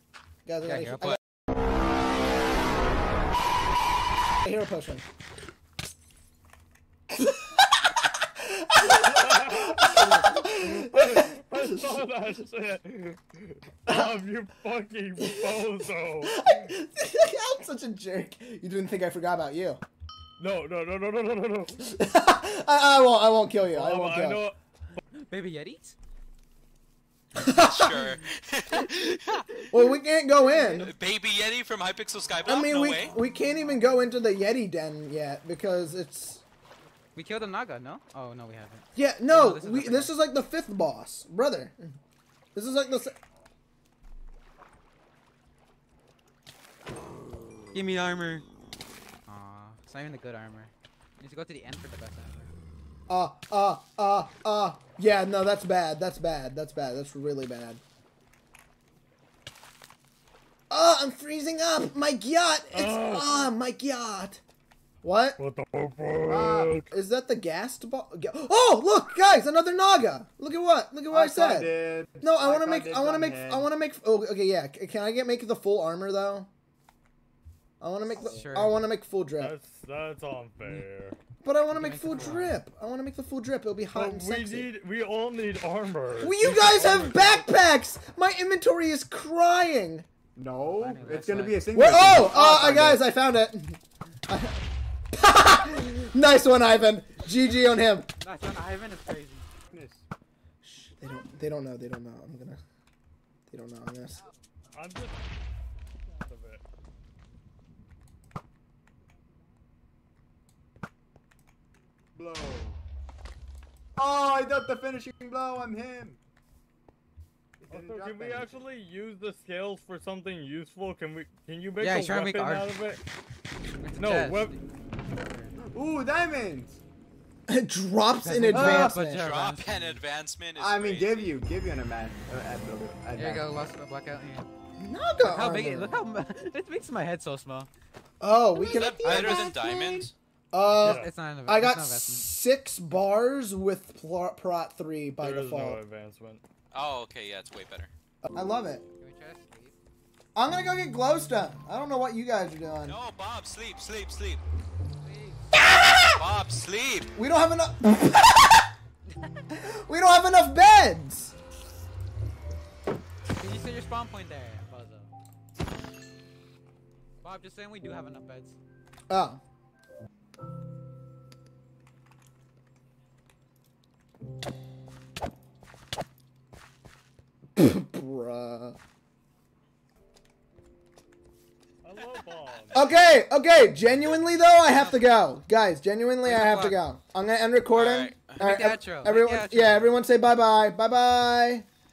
guys, I got Yeah, a, hero I got a hero potion. I saw that shit. Bob, you fucking bozo. I'm such a jerk. You didn't think I forgot about you. No, no, no, no, no, no, no, no. I, I won't. I won't kill you. I won't I kill. know. Baby Yetis? sure. Well, we can't go in. Baby Yeti from Hypixel Skyblock? I mean, no we way. we can't even go into the Yeti den yet because it's. We killed a Naga, no? Oh, no, we haven't. Yeah, no. No, this is we this is like the fifth boss, brother. This is like the. se- Give me armor. Aw, it's not even the good armor. You need to go to the end for the best armor. Uh, uh, uh, uh. Yeah, no, that's bad. That's bad. That's bad. That's really bad. Oh, I'm freezing up. My yacht. It's Oh. ah, my yacht. What? What the fuck? Is that the ghast ball? Ga- Oh, look, guys, another Naga. Look at what? Look at what I, said. found. No, I want to make. I want to make. him. I want to make. Oh, okay, yeah. Can I get make the full armor though? I want to make the. Sure. I want to make full drip, That's that's unfair. but I want to make make full drip. I want to make the full drip. It'll be hot But and we need we all need armor. Well, you guys have backpacks. My inventory is crying. No, it's gonna way. be a single. Where? Oh, uh, guys, it. I found it. nice one, Ivan. GG on him. Nice one, Ivan is crazy. Shh, they don't. They don't know. They don't know. I'm gonna. They don't know. I'm gonna. s- I'm just. out of it. blow. Oh, I got the finishing blow on him. He Also, can we anything. actually use the scales for something useful? Can we? Can you make Yeah, a weapon make out of it? No, chest. Wep- Ooh, diamonds. It drops in Doesn't- advancement. Drop advancement. and advancement is I mean, crazy. give you, give you an amount. Uh, advantage. Here you go, lost the blackout. Here. Naga Look how big it, look how mu- it makes my head so small. Oh, we Is can. that better than diamonds? Uh, Yeah. It's not an I it's got six bars with pl- Prot three by default. there is no advancement. Oh, okay, yeah, it's way better. I love it. Can we try to sleep? I'm gonna go get glowstone. I don't know what you guys are doing. No, Bob, sleep, sleep, sleep. Sleep. Bob, sleep. We don't have enough. we don't have enough beds. Can you set your spawn point there, Buzzo? Bob, just saying we do have enough beds. Oh. Bruh. Okay, okay. Genuinely though, I have to go, guys. Genuinely, I have to go. I'm gonna end recording. Alright. All right, ev- outro, everyone, outro. yeah, everyone say bye bye bye, bye